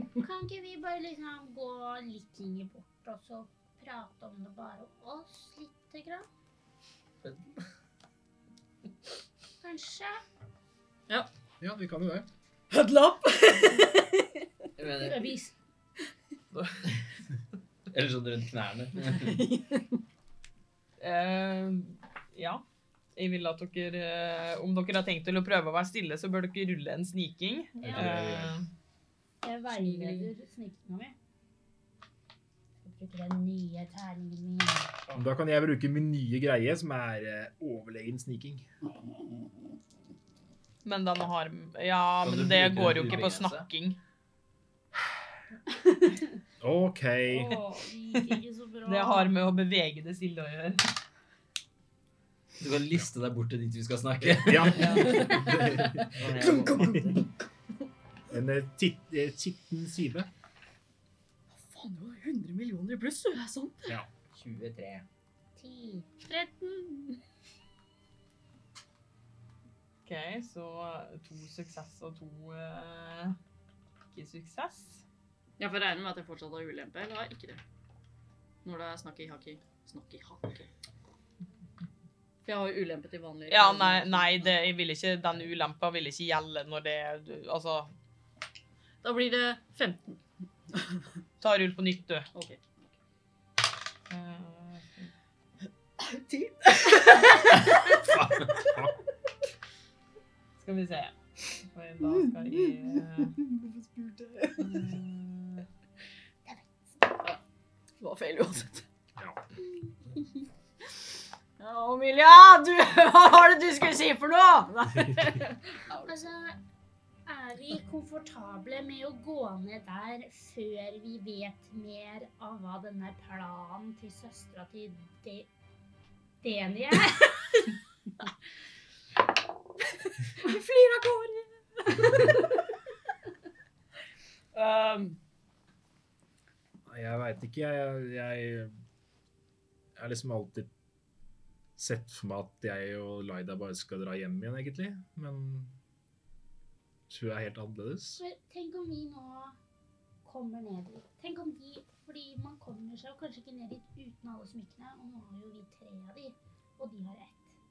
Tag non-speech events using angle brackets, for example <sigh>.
Kan ikke vi bare liksom gå litt lenger bort og så prate om det bare oss lite grann? Kanskje? Ja, vi kan jo det. Huddle up! jeg mener, Vis. Eller sånn rundt knærne. <laughs> eh, Ja. Jeg vil at dere eh, Om dere har tenkt til å prøve å være stille, så bør dere rulle en sniking. Ja, Eh, jeg veileder snikinga mi. bruke den nye terningen min. Da kan jeg bruke min nye greie, som er eh, overlegen sniking. Men den har Ja, Kan du men det bruke går jo den ikke på ubegrenset? snakking. OK. Åh, det gikk ikke så bra. Det har med å bevege det stille å gjøre. Du kan liste deg bort til dit vi skal snakke. Ja. Kom, kom, kom. <laughs> En eh, tit- eh, skitten syve. Faen, du har 100 millioner i pluss, du. Det er sant. 23. 10, 13. OK, så to suksess og to eh, ikke suksess. Jeg får regne med at jeg fortsatt har ulempe, eller har jeg ikke det? Når det er snakk i haki. Snakk i haki. For jeg har jo ulempe til vanlig. Ja, nei, nei det, jeg vil ikke, den ulempa vil ikke gjelde når det du- Altså, Da blir det 15. ta rull på nytt, du. Ok. Eh, Skal vi se. For da skal jeg Hvorfor spurte jeg? eh, Det var feil uansett. Ja. Ja, Emilia, du, <laughs> hva var det du skulle si for noe? Altså, er vi komfortable med å gå ned der før vi vet mer av hva denne planen til søstera til De Deni <laughs> er? Vi flyr av gårde. um, Jeg veit ikke. Jeg, jeg jeg har liksom alltid sett for meg at jeg og Laida bare skal dra hjem igjen, egentlig. Men tror jeg er helt annerledes. For tenk om vi nå kommer ned dit. Tenk om de Fordi man kommer seg jo kanskje ikke ned dit uten alle smykkene, og nå har jo vi tre av de, og de har ett.